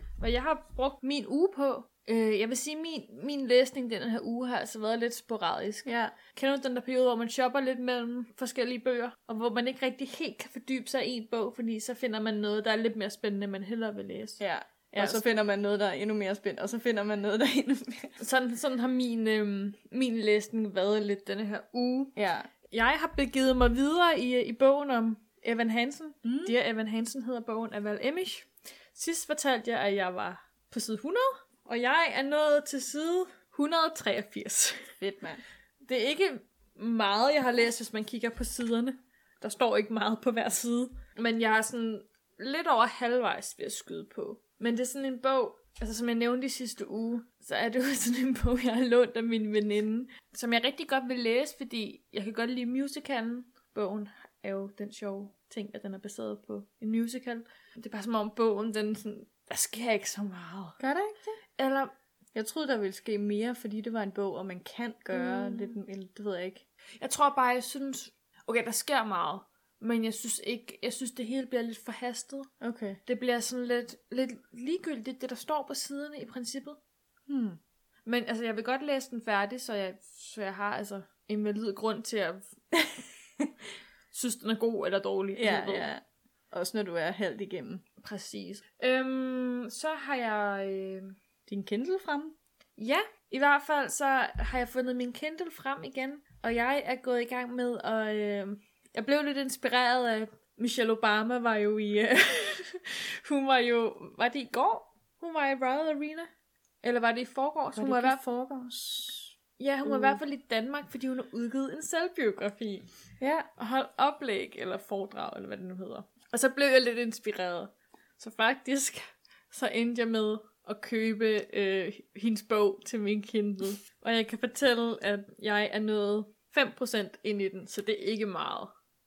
hvad jeg har brugt min uge på? Øh, jeg vil sige, min, min læsning den her uge har altså været lidt sporadisk. Ja. Kender du den der periode, hvor man shopper lidt mellem forskellige bøger, og hvor man ikke rigtig helt kan fordybe sig i en bog, fordi så finder man noget, der er lidt mere spændende, man hellere vil læse? ja. Ja, Og så finder man noget, der er endnu mere spændt, og så finder man noget, der er endnu mere... Sådan, sådan har min, øhm, min læsning været lidt denne her uge. Ja. Jeg har begivet mig videre i, i bogen om Evan Hansen. Mm. Mm. Dear Evan Hansen hedder bogen af Val Emish. Sidst fortalte jeg, at jeg var på side 100, og jeg er nået til side 183. Fedt, mand. Det er ikke meget, jeg har læst, hvis man kigger på siderne. Der står ikke meget på hver side. Men jeg er sådan lidt over halvvejs ved at skyde på. Men det er sådan en bog, altså som jeg nævnte i sidste uge, så er det jo sådan en bog, jeg har lånt af min veninde, som jeg rigtig godt vil læse, fordi jeg kan godt lide musicalen. Bogen er jo den sjove ting, at den er baseret på en musical. Det er bare som om bogen, den sådan, der sker ikke så meget. Gør det ikke det? Eller Jeg troede, der ville ske mere, fordi det var en bog, og man kan gøre Mm. mm. lidt... Eller, det ved jeg ikke. Jeg tror bare, jeg synes... Okay, der sker meget, men jeg synes ikke... Jeg synes, det hele bliver lidt forhastet. Okay. Det bliver sådan lidt, lidt ligegyldigt, det der står på siderne i princippet. Hmm. Men altså, jeg vil godt læse den færdig, så jeg, så jeg har altså en valid grund til at synes, den er god eller dårlig. Ja, du ved. ja. Også når du er halvt igennem Præcis. Øhm, så har jeg... Øh, din Kindle frem. ja, i hvert fald så har jeg fundet min Kindle frem igen, og jeg er gået i gang med at... Øh, jeg blev lidt inspireret af... Michelle Obama var jo i... Øh, hun var jo... Var det i går? Hun var i Royal Arena? Eller var det i forgårs? hun var i hvert foregårs? Ja, hun var i Uh. hvert fald i Danmark, fordi hun har udgivet en selvbiografi. Ja. Og holdt oplæg, eller foredrag, eller hvad det nu hedder. Og så blev jeg lidt inspireret. Så faktisk, så endte jeg med at købe øh, hendes bog til min Kindle. Og jeg kan fortælle, at jeg er nået 5% ind i den, så det er ikke meget.